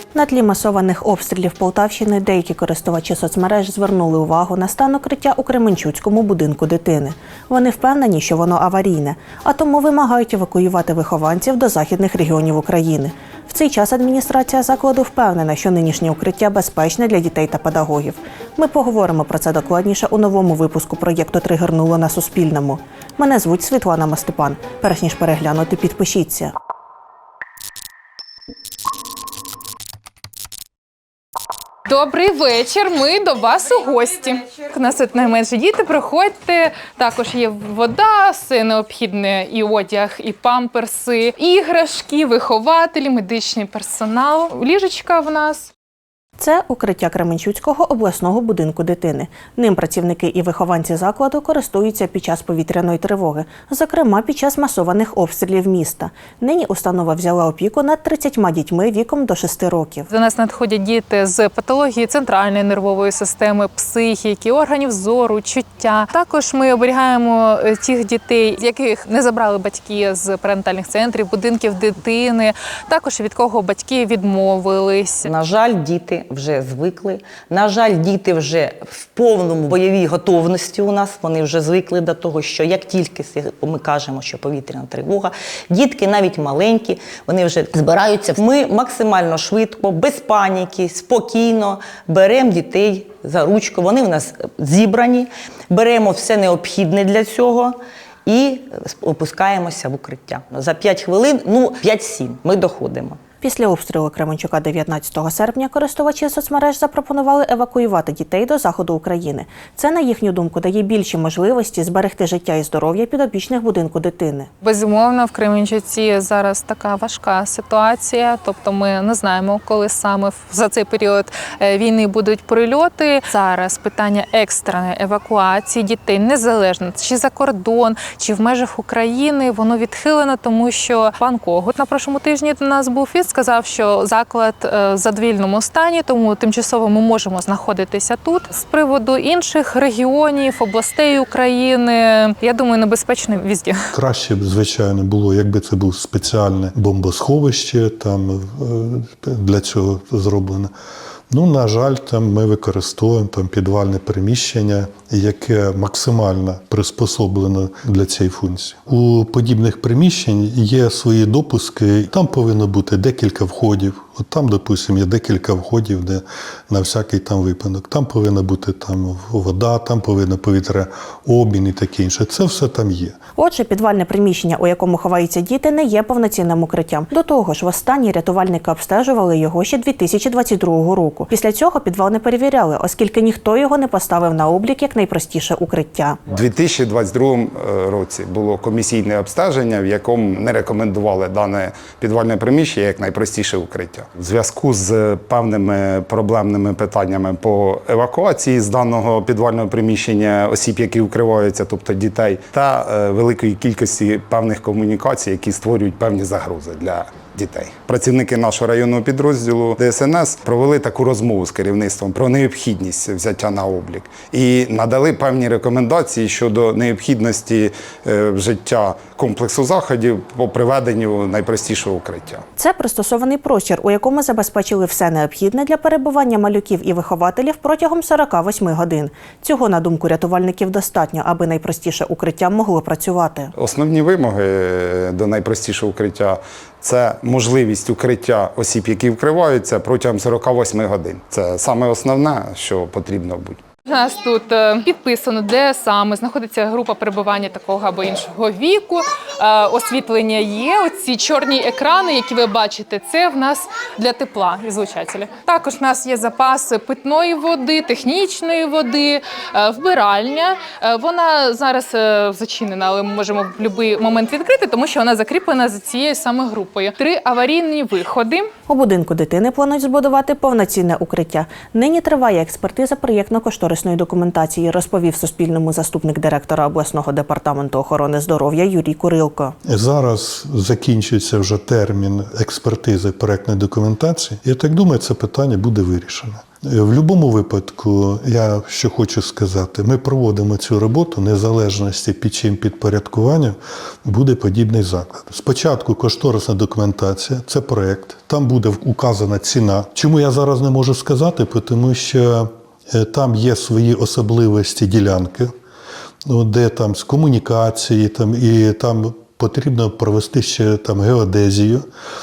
На тлі масованих обстрілів Полтавщини деякі користувачі соцмереж звернули увагу на стан укриття у Кременчуцькому будинку дитини. Вони впевнені, що воно аварійне, а тому вимагають евакуювати вихованців до західних регіонів України. В цей час адміністрація закладу впевнена, що нинішнє укриття безпечне для дітей та педагогів. Ми поговоримо про це докладніше у новому випуску проєкту Тригернуло на Суспільному. Мене звуть Світлана Мастепан. Перш ніж переглянути, підпишіться. Добрий вечір. Ми до вас у гості. У нас тут найменше діти. Приходьте. Також є вода, все необхідне і одяг, і памперси, іграшки, вихователі, медичний персонал. Ліжечка в нас. Це укриття Кременчуцького обласного будинку дитини. Ним працівники і вихованці закладу користуються під час повітряної тривоги, зокрема під час масованих обстрілів міста. Нині установа взяла опіку над 30 дітьми віком до 6 років. До нас надходять діти з патології центральної нервової системи, психіки, органів зору, чуття. Також ми оберігаємо е, тих дітей, яких не забрали батьки з перинатальних центрів, будинків дитини, також від кого батьки відмовились. На жаль, діти вже звикли. На жаль, діти вже в повному бойовій готовності у нас. Вони вже звикли до того, що як тільки ми кажемо, що повітряна тривога, дітки навіть маленькі, вони вже збираються. Ми максимально швидко, без паніки, спокійно беремо дітей за ручку. Вони в нас зібрані, беремо все необхідне для цього. І опускаємося в укриття. За 5 хвилин, ну 5-7 ми доходимо. Після обстрілу Кременчука 19 серпня користувачі соцмереж запропонували евакуювати дітей до заходу України. Це, на їхню думку, дає більші можливості зберегти життя і здоров'я підопічних будинку дитини. Безумовно, в Кременчуці зараз така важка ситуація. Тобто, ми не знаємо, коли саме за цей період е, війни будуть прильоти. Зараз питання екстреної евакуації дітей незалежно чи за кордон, чи в межах України, воно відхилено, тому що пан Когут на прошлому тижні до нас був і сказав, що заклад е, в задовільному стані, тому тимчасово ми можемо знаходитися тут. З приводу інших регіонів, областей України, я думаю, небезпечно візді. Краще б, звичайно, було, якби це був спеціальне бомбосховище там е, для цього зроблено. Ну, на жаль, там ми використовуємо там підвальне приміщення, яке максимально приспособлено для цієї функції. У подібних приміщень є свої допуски. Там повинно бути декілька входів. От там, допустимо, є декілька входів, де на всякий там випадок. Там повинна бути там вода, там повинна повітря обмін і таке інше. Це все там є. Отже, підвальне приміщення, у якому ховаються діти, не є повноцінним укриттям. До того ж, востаннє рятувальники обстежували його ще 2022 року. Після цього підвал не перевіряли, оскільки ніхто його не поставив на облік як найпростіше укриття. У 2022 році було комісійне обстеження, в якому не рекомендували дане підвальне приміщення як найпростіше укриття. В зв'язку з певними проблемними питаннями по евакуації з даного підвального приміщення осіб, які укриваються, тобто дітей, та е, великої кількості певних комунікацій, які створюють певні загрози для дітей. Працівники нашого районного підрозділу ДСНС провели таку розмову з керівництвом про необхідність взяття на облік і надали певні рекомендації щодо необхідності е, вжиття комплексу заходів по приведенню найпростішого укриття. Це пристосований простір, у якому забезпечили все необхідне для перебування малюків і вихователів протягом 48 годин. Цього, на думку рятувальників, достатньо, аби найпростіше укриття могло працювати. Основні вимоги е, до найпростішого укриття це можливість укриття осіб, які вкриваються протягом 48 годин. Це саме основне, що потрібно бути. У нас тут е, підписано, де саме знаходиться група перебування такого або іншого віку. Е, Освітлення є. Оці чорні екрани, які ви бачите, це в нас для тепла і звучателі. Також в нас є запаси питної води, технічної води, е, вбиральня. Вона зараз зачинена, але ми можемо в будь-який момент відкрити, тому що вона закріплена за цією саме групою. Три аварійні виходи. У будинку дитини планують збудувати повноцінне укриття. Нині триває експертиза проєктно-кошторисної кошторисної документації, розповів Суспільному заступник директора обласного департаменту охорони здоров'я Юрій Курилко. Зараз закінчується вже термін експертизи проектної документації. Я так думаю, це питання буде вирішено. Е, В будь-якому випадку, я що хочу сказати, ми проводимо цю роботу незалежності під чим підпорядкуванням буде подібний заклад. Спочатку кошторисна документація, це проект, там буде указана ціна. Чому я зараз не можу сказати? Тому що там є свої особливості ділянки ну, де там з комунікації, там, і там потрібно провести ще там геодезію.